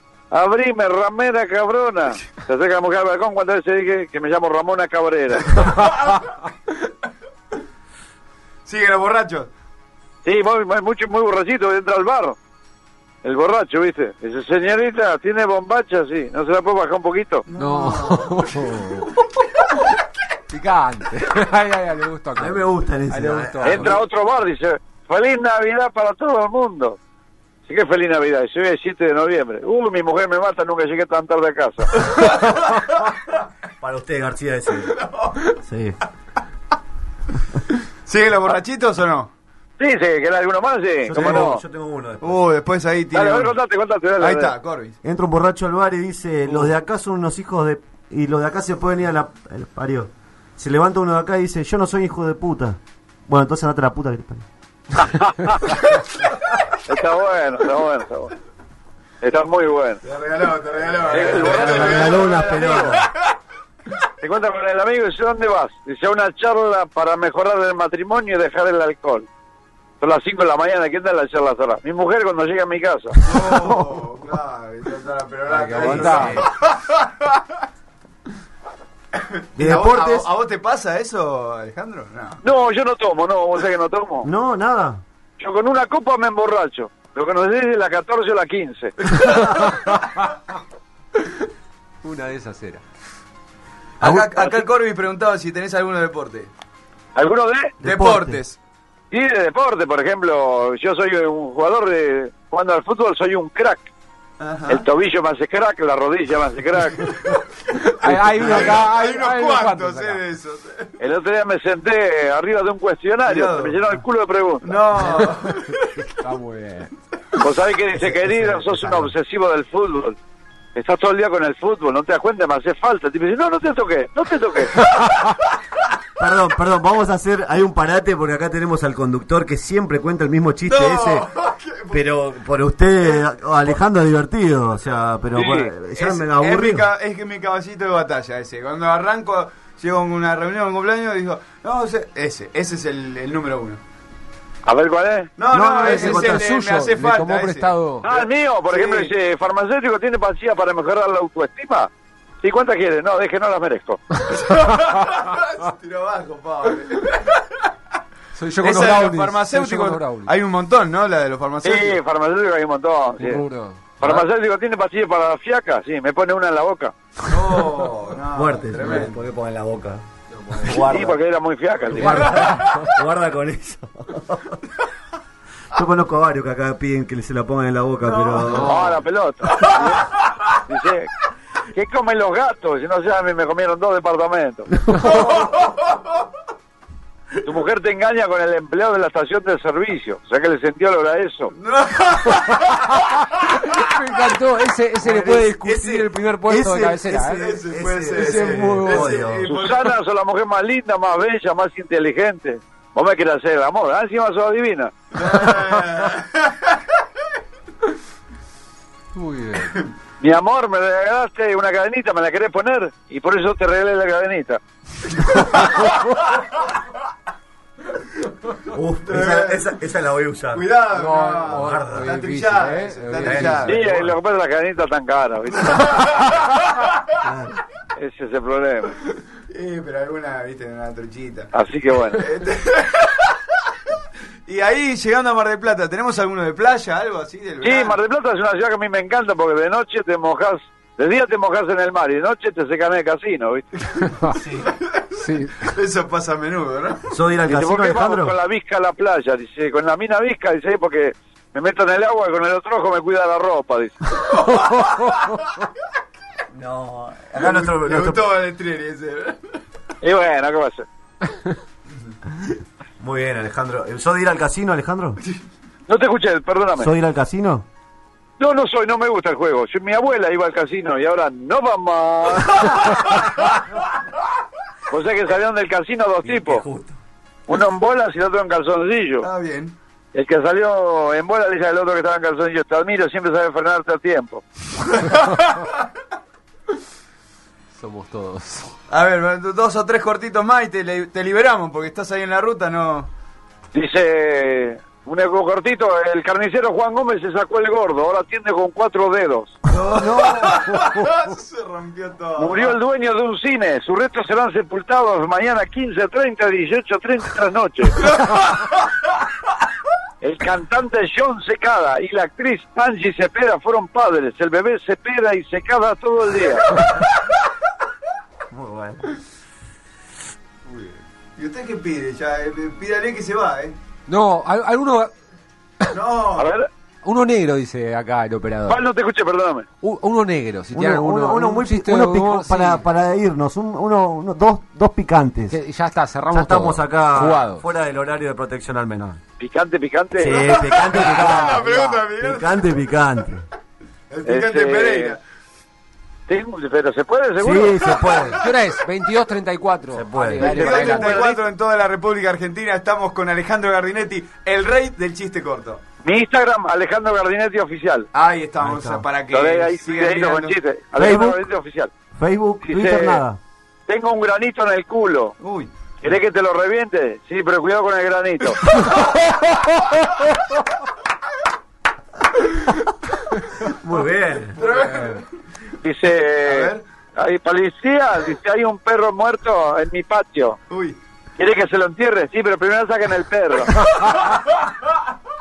Abrime, ramera cabrona. Se acerca la mujer al balcón cuando veces dije que me llamo Ramona Cabrera. Sigue los borrachos. Sí, muy, muy, mucho, muy borrachito, entra al bar. El borracho, ¿viste? Dice, señorita, ¿tiene bombacha? Sí. ¿No se la puedo bajar un poquito? No. Picante. Ay, ay, ay, le gustó A mí me gustan Ay, ese. le gustó. Entra a otro bar, dice, feliz Navidad para todo el mundo. Sí que feliz Navidad, y hoy es 7 de noviembre. Uy, mi mujer me mata, nunca llegué tan tarde a casa. Para usted, García, ese. Sí. ¿Sigue los borrachitos o no? Sí, sí, ¿querés alguno más? Sí, Yo ¿cómo tengo, no? yo tengo uno después. Uh, después ahí tiene. Dale, a ver, contate, contate, dale. Ahí dale. está, Corbis. Entra un borracho al bar y dice, los de acá son unos hijos de... Y los de acá se pueden ir a la... El parió. Se levanta uno de acá y dice, yo no soy hijo de puta. Bueno, entonces andate a la puta que te parió. Está bueno, está bueno, está bueno. Está muy bueno. Te regaló, te regaló. El borracho Me le regaló unas pelotas. Se encuentra con el amigo y dice, ¿dónde vas? Dice, a una charla para mejorar el matrimonio y dejar el alcohol. Son las 5 de la mañana, ¿quién da la charla ahora? Mi mujer cuando llega a mi casa. Oh, claro, está toda la. ¿De ¿A vos- deportes? ¿A, a vos te pasa eso, Alejandro? No. No, yo no tomo, no, vos sabés que no tomo. No, nada. Yo con una copa me emborracho. Lo que nos dice la 14 o la 15. Una de esas era. Acá, acá Corbis preguntaba si tenés alguno de deporte. ¿Alguno de? Deportes. Sí, de deporte, por ejemplo, yo soy un jugador de jugando al fútbol, soy un crack. Ajá. El tobillo me hace crack, la rodilla me hace crack. Hay, hay uno acá, hay, Hay unos hay cuantos, acá. eh, de esos. El otro día me senté arriba de un cuestionario, se me llenó el culo de preguntas. No. Está muy bien. Vos sabés que dice, querido, sos un obsesivo del fútbol. Estás todo el día con el fútbol, no te das cuenta, me hace falta. Te dice, no, no te toqué, no te toqué. Perdón, perdón, vamos a hacer. Hay un parate porque acá tenemos al conductor que siempre cuenta el mismo chiste No. ese. Pero por usted, Alejandro, es divertido. O sea, pero Sí, bueno, ya es, me aburrí. es que mi caballito de batalla ese. Cuando arranco, llego a una reunión, un cumpleaños, digo, no, ese, ese, ese es el, el número uno. A ver cuál es. No, no, No, ese ese es el, suyo, me hace le falta. tomó ese. prestado. Ah, el mío, por Sí. ejemplo, dice, farmacéutico tiene pasilla para mejorar la autoestima. ¿Y cuántas quiere? No, deje, no las merezco. Tiro abajo, pobre. Soy yo con Esa los farmacéuticos, hay un montón, ¿no? La de los Sí, farmacéuticos. farmacéutico hay un montón. sí. Farmacéutico tiene pasilla para la fiaca, sí, me pone una en la boca. No, no, tremendo. ¿por qué ponen la boca? Sí, Guarda, porque era muy fiaca. el guarda, guarda con eso. Yo conozco a varios que acá piden que se la pongan en la boca, pero. No, la pelota. Dice, ¿qué comen los gatos? Si no sé, a mí me comieron dos departamentos. Tu mujer te engaña con el empleado de la estación de servicio. O sea que le sentió olor a eso. Me encantó. Ese, ese le puede discutir Ese- el primer puesto de ese- cabecera. ese- ¿eh? Ese puede ser. ese es muy bueno. odio. y por- Susana, sos la mujer más linda, más bella, más inteligente. Vos me querés hacer el amor. Ah, encima sos adivina. Muy bien. Mi amor, me regalaste una cadenita, ¿me la querés poner? Y por eso te regalé la cadenita. Uf, esa, esa, esa la voy a usar. Cuidado, No, no, está trillada, ¿eh? está trillada. Sí, eh, lo que pasa es que la cadenita tan cara, ¿viste? Ese es el problema. Sí, pero alguna, viste, una truchita. Así que bueno. Y ahí, llegando a Mar del Plata, ¿tenemos alguno de playa, algo así? Del Sí? Mar del Plata es una ciudad que a mí me encanta porque de noche te mojas, de día te mojas en el mar y de noche te secan en el casino, ¿viste? Sí. Eso pasa a menudo, ¿no? ¿Soy ir al Dice, casino, ¿por qué vamos Alejandro? con la visca a la playa? Dice, con la mina visca, dice, porque me meto en el agua y con el otro ojo me cuida la ropa, dice. No, acá nuestro, Le nuestro- gustó ese. Y bueno, ¿qué pasa? Muy bien, Alejandro. ¿Soy de ir al casino, Alejandro? No te escuché, perdóname. ¿Soy ir al casino? No, no soy, no me gusta el juego. Yo, mi abuela iba al casino y ahora no vamos. O sea que salieron del casino dos tipos. Uno en bolas y el otro en calzoncillo. Está bien. El que salió en bola le dice al otro que estaba en calzoncillo, te admiro, siempre sabes frenarte a tiempo. Somos todos. A ver, dos o tres cortitos más y te liberamos, porque estás ahí en la ruta, no... Dice, un eco cortito, el carnicero Juan Gómez se sacó el gordo, ahora atiende con cuatro dedos. Se rompió todo. Murió el dueño de un cine, sus restos serán sepultados mañana 15.30, 18.30 tras noche. El cantante John Secada y la actriz Angie Cepeda fueron padres. El bebé Cepeda y Secada todo el día. Muy bueno. ¿Y usted qué pide? Ya, eh, pídale que se va, ¿eh? No, al- alguno. No. A ver, Uno negro, dice acá el operador. ¿cuál no te escuché? Perdóname. U- uno negro, si tiene Uno, alguno. uno, uno un muy chiste uno pico- humor, sí. para, para irnos, un- uno, uno- dos, dos picantes. Que ya está, cerramos ya estamos todo. acá Jugados. fuera del horario de protección al menor. Picante, picante. Sí, picante, La picante. pregunta, Miguel. Picante, picante. El picante Este, Pereira. Pero ¿se puede seguro? Sí, se puede. ¿Qué hora es? 22.34. Se puede. Dale, dale, para adelante. 34 en toda la República Argentina. Estamos con Alejandro Gardinetti, el rey del chiste corto. Mi Instagram, Alejandro Gardinetti Oficial. Ahí estamos, Ahí está. para que ve ahí, sigan ahí con chiste. Alejandro Facebook. Gardinetti Oficial. Facebook, Dice- Twitter, nada. Tengo un granito en el culo. Uy. ¿Querés que te lo reviente? Sí, pero cuidado con el granito. Muy bien. Dice, ver. hay policía, dice, hay un perro muerto en mi patio. Uy. ¿Quiere que se lo entierre? Sí, pero primero saquen el perro.